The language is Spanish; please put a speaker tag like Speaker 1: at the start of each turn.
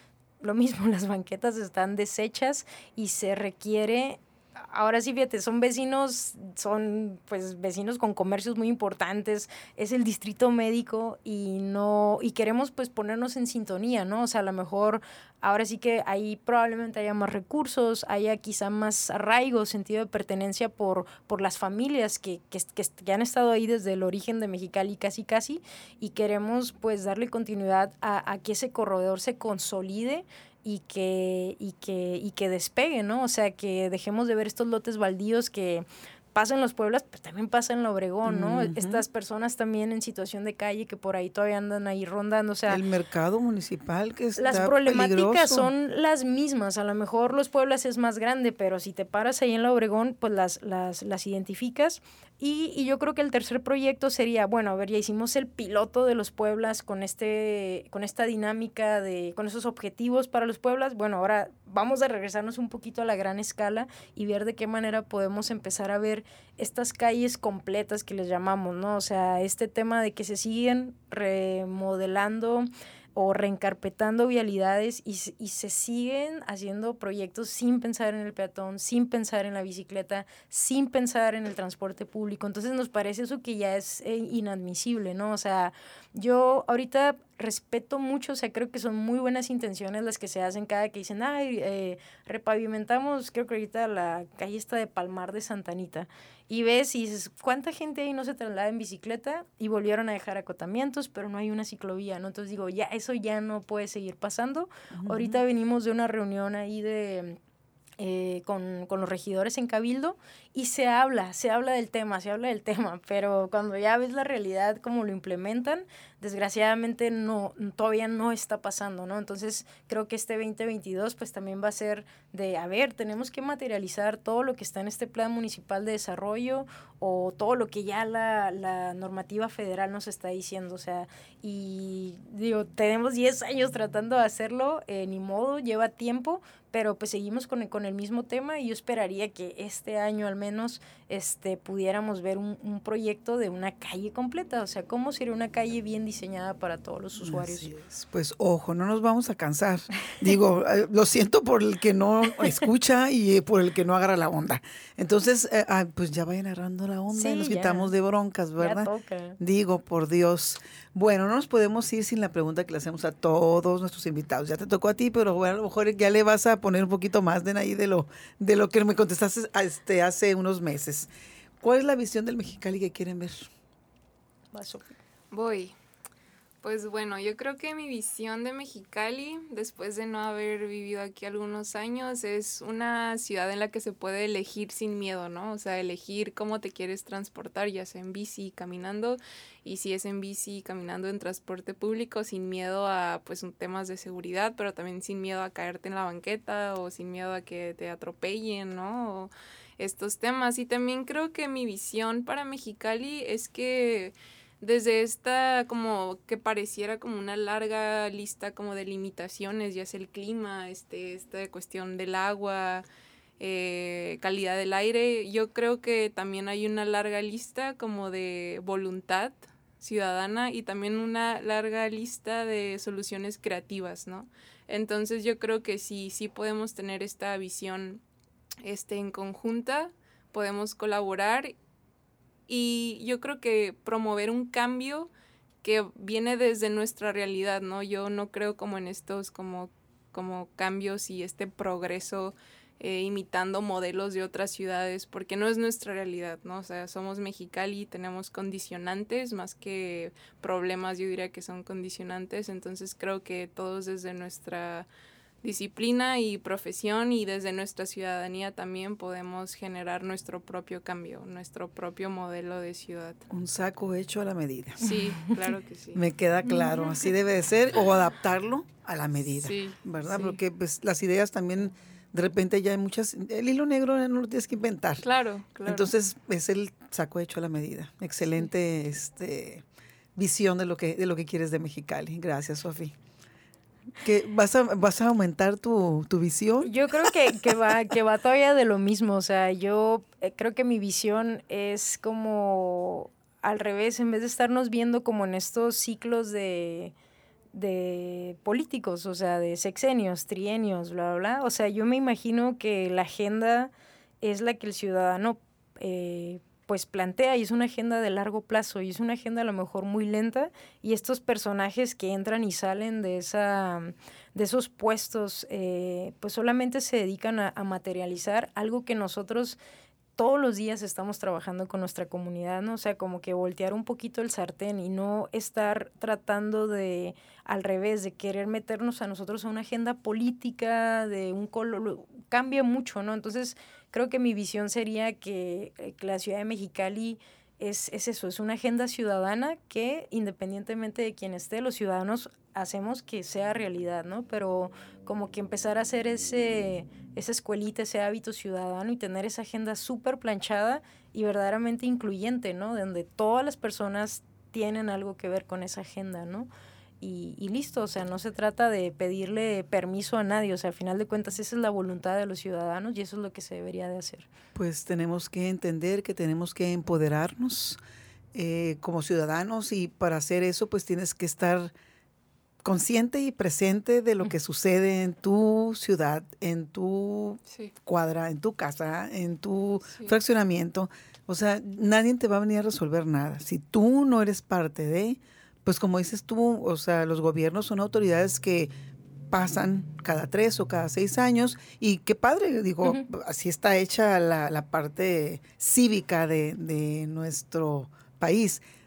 Speaker 1: lo mismo las banquetas están deshechas y se requiere ahora sí, fíjate, son vecinos, son pues vecinos con comercios muy importantes, es el distrito médico y no, y queremos pues ponernos en sintonía, ¿no? O sea, a lo mejor ahora sí que ahí probablemente haya más recursos, haya quizá más arraigo, sentido de pertenencia por, por las familias que, que, que, que han estado ahí desde el origen de Mexicali casi casi y queremos pues darle continuidad a, a que ese corredor se consolide y que, y que, y que despegue, ¿no? O sea, que dejemos de ver estos lotes baldíos que pasa en los pueblos, pero también pasa en la Obregón, ¿no? Uh -huh. Estas personas también en situación de calle que por ahí todavía andan ahí rondando, o sea...
Speaker 2: El mercado municipal que está
Speaker 1: Las problemáticas
Speaker 2: peligroso.
Speaker 1: son las mismas, a lo mejor los pueblos es más grande, pero si te paras ahí en la Obregón, pues las, las, las identificas. Y, yo creo que el tercer proyecto sería, bueno, a ver, ya hicimos el piloto de los Pueblas con, este, con esta dinámica, de, con esos objetivos para los Pueblas. Bueno, ahora vamos a regresarnos un poquito a la gran escala y ver de qué manera podemos empezar a ver estas calles completas que les llamamos, ¿no? O sea, este tema de que se siguen remodelando o reencarpetando vialidades y, y, se siguen haciendo proyectos sin pensar en el peatón, sin pensar en la bicicleta, sin pensar en el transporte público. Entonces nos parece eso que ya es eh, inadmisible, ¿no? O sea, yo ahorita respeto mucho, o sea, creo que son muy buenas intenciones las que se hacen cada que dicen, ay, eh, repavimentamos, creo que ahorita la calle está de Palmar de Santanita. Y ves y dices, ¿cuánta gente ahí no se traslada en bicicleta? Y volvieron a dejar acotamientos, pero no hay una ciclovía, ¿no? Entonces digo, ya, eso ya no puede seguir pasando. Ahorita venimos de una reunión ahí de eh, con, con, los regidores en Cabildo y se habla, se habla del tema, se habla del tema, pero cuando ya ves la realidad, cómo lo implementan, desgraciadamente no, todavía no está pasando, ¿no? Entonces creo que este 2022 pues también va a ser de, a ver, tenemos que materializar todo lo que está en este plan municipal de desarrollo o todo lo que ya la, la normativa federal nos está diciendo, o sea, y digo, tenemos 10 años tratando de hacerlo, eh, ni modo, lleva tiempo, pero pues seguimos con el, con el mismo tema y yo esperaría que este año al menos este, pudiéramos ver un, un, proyecto de una calle completa, o sea, cómo sería una calle bien diseñada para todos los usuarios.
Speaker 2: Pues ojo, no nos vamos a cansar. Digo, eh, lo siento por el que no escucha y por el que no agarra la onda. Entonces, eh, ah, pues ya vayan agarrando la onda y nos quitamos de broncas, ¿verdad? Digo, por Dios. Bueno, no nos podemos ir sin la pregunta que le hacemos a todos nuestros invitados. Ya te tocó a ti, pero bueno, a lo mejor ya le vas a poner un poquito más de ahí de lo, de lo que me contestaste este, hace unos meses. ¿Cuál es la visión del Mexicali que quieren ver?
Speaker 3: Voy. Pues bueno, yo creo que mi visión de Mexicali, después de no haber vivido aquí algunos años, es una ciudad en la que se puede elegir sin miedo, ¿no? O sea, elegir cómo te quieres transportar, ya sea en bici, caminando, y si es en bici, caminando en transporte público, sin miedo a, pues, temas de seguridad, pero también sin miedo a caerte en la banqueta o sin miedo a que te atropellen, ¿no? O estos temas. Y también creo que mi visión para Mexicali es que desde esta como que pareciera como una larga lista como de limitaciones, ya sea el clima, este, esta cuestión del agua, eh, calidad del aire, yo creo que también hay una larga lista como de voluntad ciudadana y también una larga lista de soluciones creativas, ¿no? Entonces yo creo que sí, sí podemos tener esta visión este, en conjunta, podemos colaborar y yo creo que promover un cambio que viene desde nuestra realidad, ¿no? Yo no creo como en estos como, como cambios y este progreso eh, imitando modelos de otras ciudades, porque no es nuestra realidad, ¿no? O sea, somos Mexicali, tenemos condicionantes más que problemas, yo diría que son condicionantes, entonces creo que todos desde nuestra disciplina y profesión y desde nuestra ciudadanía también podemos generar nuestro propio cambio, nuestro propio modelo de ciudad.
Speaker 2: Un saco hecho a la medida.
Speaker 3: Sí, claro que sí.
Speaker 2: Me queda claro, así debe de ser o adaptarlo a la medida, sí, ¿verdad? Porque pues las ideas también de repente ya hay muchas, el hilo negro no lo tienes que inventar.
Speaker 3: Claro, claro.
Speaker 2: Entonces es el saco hecho a la medida. Excelente este visión de lo que de lo que quieres de Mexicali. Gracias, Sofía que vas a, vas a aumentar tu, visión.
Speaker 1: Yo creo que, que, va, que va todavía de lo mismo. O sea, yo eh, creo que mi visión es como al revés, en vez de estarnos viendo como en estos ciclos de, de políticos, o sea, de sexenios, trienios, bla, bla, bla. O sea, yo me imagino que la agenda es la que el ciudadano eh, pues plantea y es una agenda de largo plazo y es una agenda a lo mejor muy lenta y estos personajes que entran y salen de esa de esos puestos eh, pues solamente se dedican a, materializar algo que nosotros todos los días estamos trabajando con nuestra comunidad, ¿no? O sea, como que voltear un poquito el sartén y no estar tratando de, al revés, de querer meternos a nosotros a una agenda política, de un color, cambia mucho, ¿no? Entonces, creo que mi visión sería que, eh, la ciudad de Mexicali es, es, eso, es una agenda ciudadana que independientemente de quién esté, los ciudadanos hacemos que sea realidad, ¿no? Pero como que empezar a hacer ese, esa escuelita, ese hábito ciudadano y tener esa agenda súper planchada y verdaderamente incluyente, ¿no? Donde todas las personas tienen algo que ver con esa agenda, ¿no? Y, y, listo, o sea, no se trata de pedirle permiso a nadie, o sea, al final de cuentas esa es la voluntad de los ciudadanos y eso es lo que se debería de hacer.
Speaker 2: Pues tenemos que entender que tenemos que empoderarnos eh, como ciudadanos y para hacer eso pues tienes que estar consciente y presente de lo que sucede en tu ciudad, en tu sí. cuadra, en tu casa, en tu sí. fraccionamiento. O sea, nadie te va a venir a resolver nada. Si tú no eres parte de, pues como dices tú, o sea, los gobiernos son autoridades que pasan cada tres o cada seis años y qué padre, digo, uh -huh. así está hecha la, la parte cívica de, de, nuestro país,